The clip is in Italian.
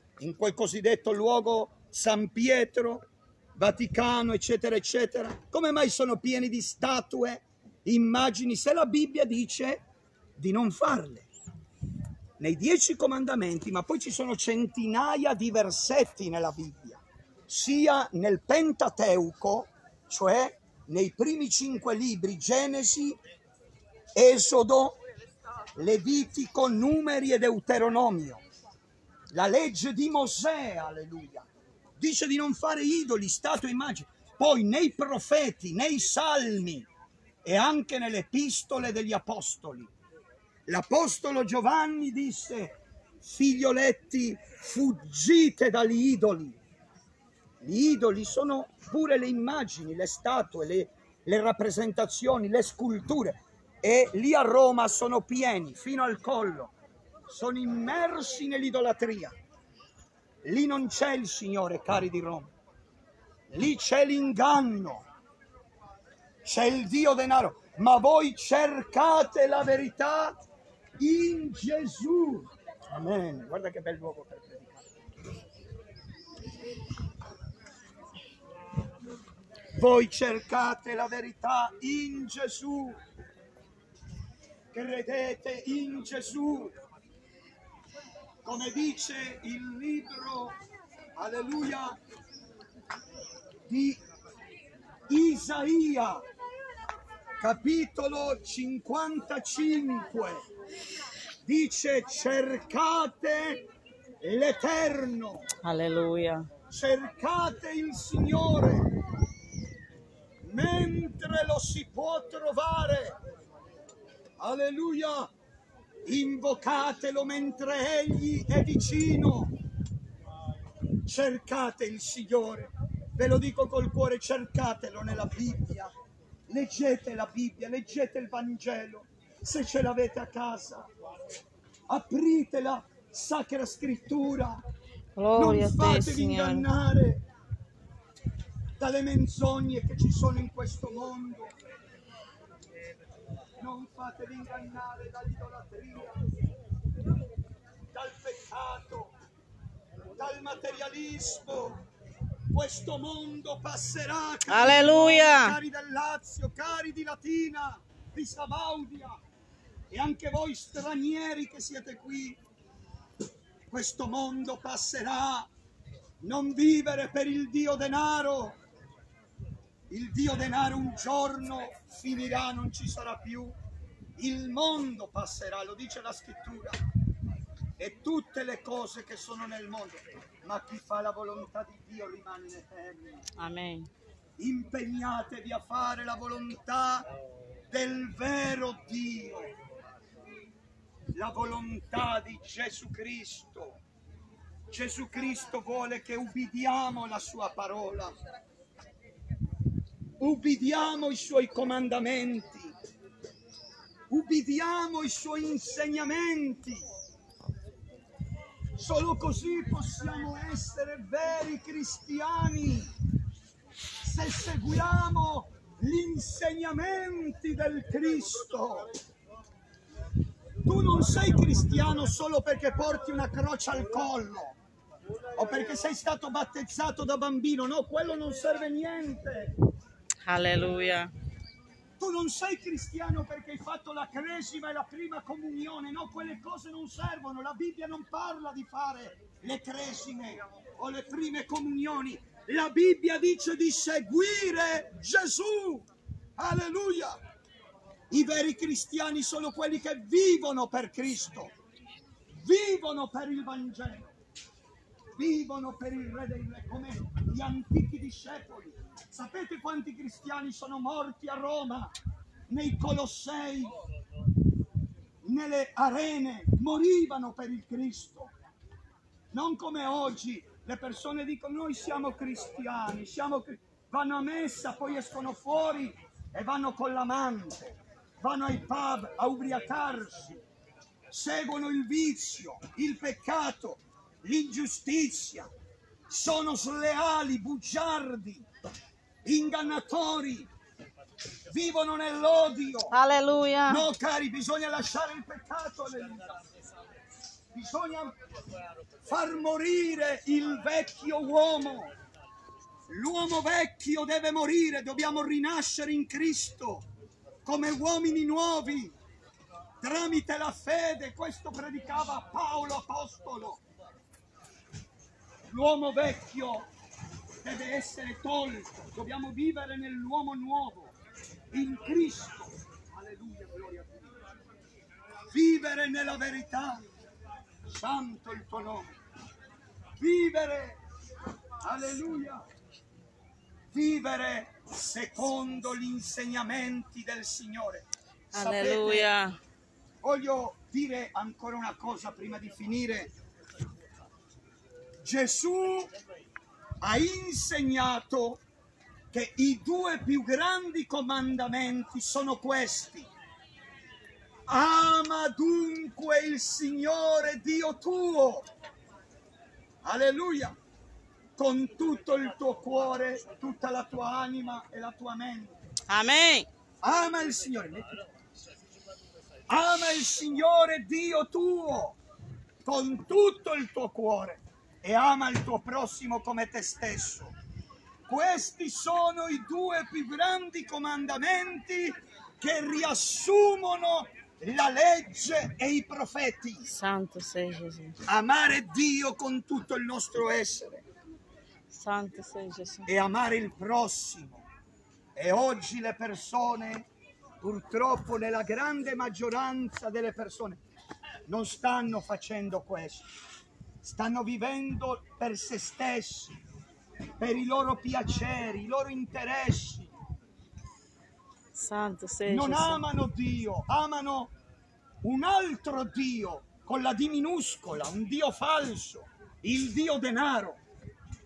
in quel cosiddetto luogo San Pietro, Vaticano, eccetera, eccetera? Come mai sono pieni di statue, immagini, se la Bibbia dice di non farle? Nei dieci comandamenti, ma poi ci sono centinaia di versetti nella Bibbia, sia nel Pentateuco, cioè nei primi cinque libri, Genesi, Esodo, Levitico, Numeri e Deuteronomio la legge di Mosè, alleluia, dice di non fare idoli, statue immagini. Poi nei profeti, nei salmi e anche nelle epistole degli apostoli. L'apostolo Giovanni disse, figlioletti, fuggite dagli idoli. Gli idoli sono pure le immagini, le statue, le, le rappresentazioni, le sculture. E lì a Roma sono pieni fino al collo sono immersi nell'idolatria. Lì non c'è il Signore, cari di Roma. Lì c'è l'inganno. C'è il Dio denaro. Ma voi cercate la verità in Gesù. Amen. Guarda che bel luogo per predicare. Voi cercate la verità in Gesù. Credete in Gesù come dice il libro, alleluia, di Isaia, capitolo 55, dice cercate l'Eterno, Alleluia. cercate il Signore, mentre lo si può trovare, alleluia, invocatelo mentre egli è vicino. Cercate il Signore, ve lo dico col cuore, cercatelo nella Bibbia. Leggete la Bibbia, leggete il Vangelo, se ce l'avete a casa. Aprite la Sacra Scrittura. Gloria non te, fatevi ingannare dalle menzogne che ci sono in questo mondo. Non fatevi ingannare dall'idolatria, dal peccato, dal materialismo. Questo mondo passerà. cari Alleluia. Cari del Lazio, cari di Latina, di Sabaudia e anche voi stranieri che siete qui. Questo mondo passerà. Non vivere per il Dio denaro, il Dio denaro un giorno finirà, non ci sarà più. Il mondo passerà, lo dice la scrittura. E tutte le cose che sono nel mondo. Ma chi fa la volontà di Dio rimane in eterno. Amen. Impegnatevi a fare la volontà del vero Dio. La volontà di Gesù Cristo. Gesù Cristo vuole che ubbidiamo la sua parola, ubbidiamo i suoi comandamenti, ubbidiamo i suoi insegnamenti. Solo così possiamo essere veri cristiani, se seguiamo gli insegnamenti del Cristo. Tu non sei cristiano solo perché porti una croce al collo o perché sei stato battezzato da bambino, no, quello non serve niente. Alleluia. Tu non sei cristiano perché hai fatto la cresima e la prima comunione, no, quelle cose non servono. La Bibbia non parla di fare le cresime o le prime comunioni. La Bibbia dice di seguire Gesù. Alleluia. I veri cristiani sono quelli che vivono per Cristo, vivono per il Vangelo, vivono per il Re dei Re, come gli antichi discepoli. Sapete quanti cristiani sono morti a Roma, nei Colossei, nelle arene, morivano per il Cristo. Non come oggi le persone dicono noi siamo cristiani, siamo cri-". vanno a messa, poi escono fuori e vanno con l'amante, vanno ai pub a ubriacarsi, seguono il vizio, il peccato, l'ingiustizia, sono sleali, bugiardi, ingannatori, vivono nell'odio. Alleluia. No, cari, bisogna lasciare il peccato. alleluia. Bisogna far morire il vecchio uomo. L'uomo vecchio deve morire, dobbiamo rinascere in Cristo come uomini nuovi tramite la fede. Questo predicava Paolo Apostolo. L'uomo vecchio deve essere tolto, dobbiamo vivere nell'uomo nuovo, in Cristo. Alleluia, gloria a Dio. Vivere nella verità, santo il tuo nome. Vivere, alleluia, vivere secondo gli insegnamenti del Signore. Sapete, Alleluia. Voglio dire ancora una cosa prima di finire. Gesù ha insegnato che i due più grandi comandamenti sono questi. Ama dunque il Signore Dio tuo. Alleluia. Con tutto il tuo cuore, tutta la tua anima e la tua mente. Amen. Ama il Signore. Ama il Signore Dio tuo con tutto il tuo cuore e ama il tuo prossimo come te stesso. Questi sono i due più grandi comandamenti che riassumono la legge e i profeti. Santo sei Gesù. Amare Dio con tutto il nostro essere Santo sei Gesù. e amare il prossimo. E oggi le persone, purtroppo nella grande maggioranza delle persone, non stanno facendo questo. Stanno vivendo per se stessi, per i loro piaceri, i loro interessi. Santo sei Non amano Dio, amano un altro Dio con la D minuscola, un Dio falso, il Dio denaro.